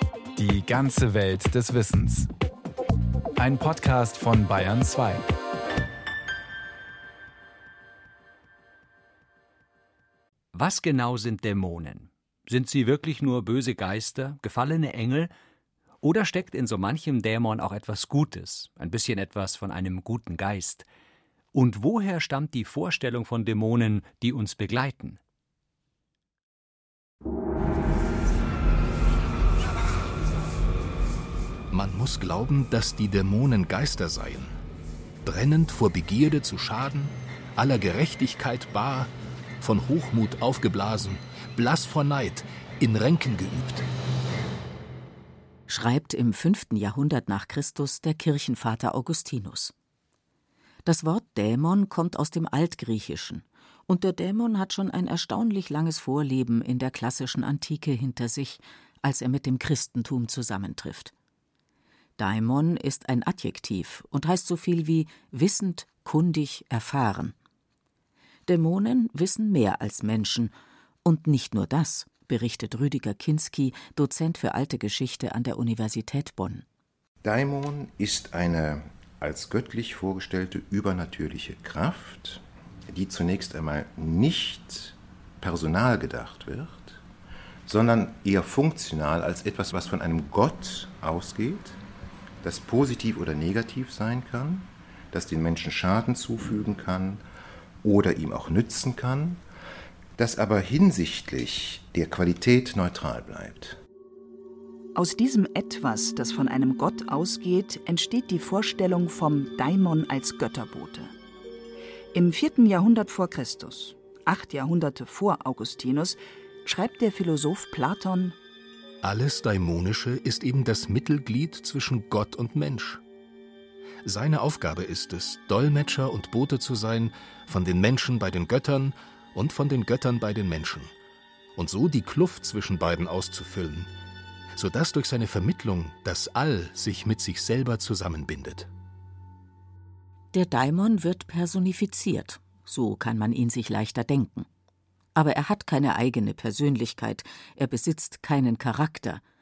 Die ganze Welt des Wissens. Ein Podcast von Bayern 2. Was genau sind Dämonen? Sind sie wirklich nur böse Geister, gefallene Engel? Oder steckt in so manchem Dämon auch etwas Gutes, ein bisschen etwas von einem guten Geist? Und woher stammt die Vorstellung von Dämonen, die uns begleiten? Man muss glauben, dass die Dämonen Geister seien, brennend vor Begierde zu schaden, aller Gerechtigkeit bar, von Hochmut aufgeblasen, blass vor Neid, in Ränken geübt. Schreibt im 5. Jahrhundert nach Christus der Kirchenvater Augustinus. Das Wort Dämon kommt aus dem Altgriechischen, und der Dämon hat schon ein erstaunlich langes Vorleben in der klassischen Antike hinter sich, als er mit dem Christentum zusammentrifft. Daimon ist ein Adjektiv und heißt so viel wie wissend, kundig, erfahren. Dämonen wissen mehr als Menschen, und nicht nur das, berichtet Rüdiger Kinski, Dozent für alte Geschichte an der Universität Bonn. Daimon ist eine als göttlich vorgestellte übernatürliche Kraft, die zunächst einmal nicht personal gedacht wird, sondern eher funktional als etwas, was von einem Gott ausgeht, das positiv oder negativ sein kann, das den Menschen Schaden zufügen kann oder ihm auch nützen kann, das aber hinsichtlich der Qualität neutral bleibt. Aus diesem Etwas, das von einem Gott ausgeht, entsteht die Vorstellung vom Daimon als Götterbote. Im vierten Jahrhundert vor Christus, acht Jahrhunderte vor Augustinus, schreibt der Philosoph Platon Alles Daimonische ist eben das Mittelglied zwischen Gott und Mensch. Seine Aufgabe ist es, Dolmetscher und Bote zu sein von den Menschen bei den Göttern und von den Göttern bei den Menschen, und so die Kluft zwischen beiden auszufüllen – sodass durch seine Vermittlung das All sich mit sich selber zusammenbindet. Der Daimon wird personifiziert, so kann man ihn sich leichter denken. Aber er hat keine eigene Persönlichkeit, er besitzt keinen Charakter,